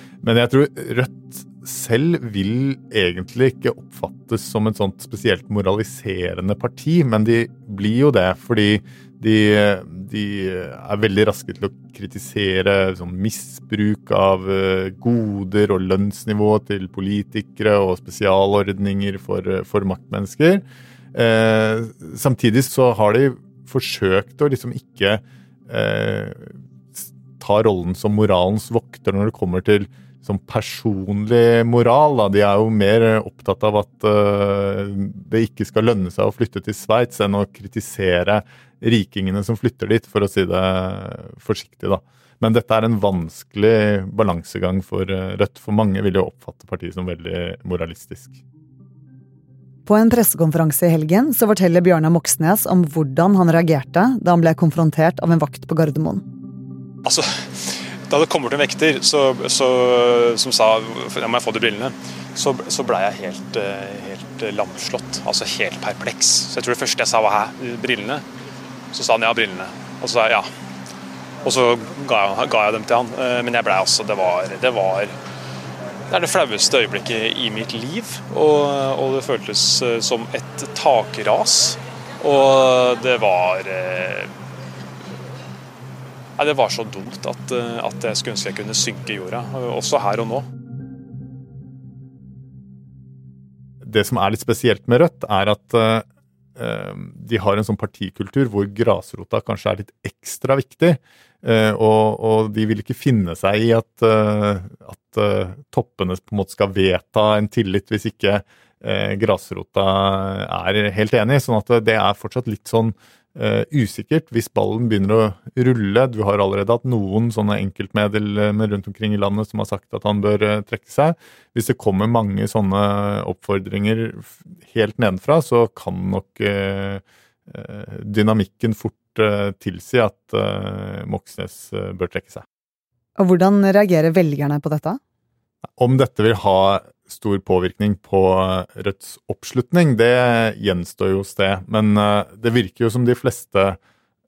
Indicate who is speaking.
Speaker 1: Men jeg tror Rødt selv vil egentlig ikke oppfattes som et sånt spesielt moraliserende parti, men de blir jo det fordi de, de er veldig raske til å kritisere sånn, misbruk av uh, goder og lønnsnivå til politikere og spesialordninger for, for maktmennesker. Eh, samtidig så har de forsøkt å liksom ikke eh, ta rollen som moralens vokter når det kommer til som personlig moral. Da. De er jo mer opptatt av at uh, det ikke skal lønne seg å flytte til Sveits, enn å kritisere rikingene som flytter dit, for å si det forsiktig. da. Men dette er en vanskelig balansegang for eh, Rødt, for mange vil jo oppfatte partiet som veldig moralistisk.
Speaker 2: På en pressekonferanse i helgen så forteller Bjørnar Moxnes om hvordan han reagerte da han ble konfrontert av en vakt på Gardermoen.
Speaker 3: Altså, da det kommer til en vekter så, så, som sa ja, må jeg få de brillene, så, så ble jeg helt, eh, helt lamslått. Altså helt perpleks. Så jeg tror det første jeg sa var hæ, brillene? Så sa han ja, brillene. Og så sa jeg ja. Og så ga jeg, ga jeg dem til han. Eh, men jeg blei altså Det var det var det er det flaueste øyeblikket i mitt liv. Og, og, det føltes eh, som et takras. Og det var eh, Nei, det var så dumt at, at jeg skulle ønske jeg kunne synke i jorda. Også her og nå.
Speaker 1: Det som er litt spesielt med Rødt, er at uh, de har en sånn partikultur hvor grasrota kanskje er litt ekstra viktig. Uh, og, og de vil ikke finne seg i at, uh, at, toppene på en måte skal vedta en tillit hvis ikke grasrota er helt enig. Sånn at det er fortsatt litt sånn uh, usikkert hvis ballen begynner å rulle. Du har allerede hatt noen sånne enkeltmedlemmer rundt omkring i landet som har sagt at han bør uh, trekke seg. Hvis det kommer mange sånne oppfordringer helt nedenfra, så kan nok uh, dynamikken fort tilsi at Moxnes bør trekke seg.
Speaker 2: Og Hvordan reagerer velgerne på dette?
Speaker 1: Om dette vil ha stor påvirkning på Rødts oppslutning, det gjenstår jo det. Men eh, det virker jo som de fleste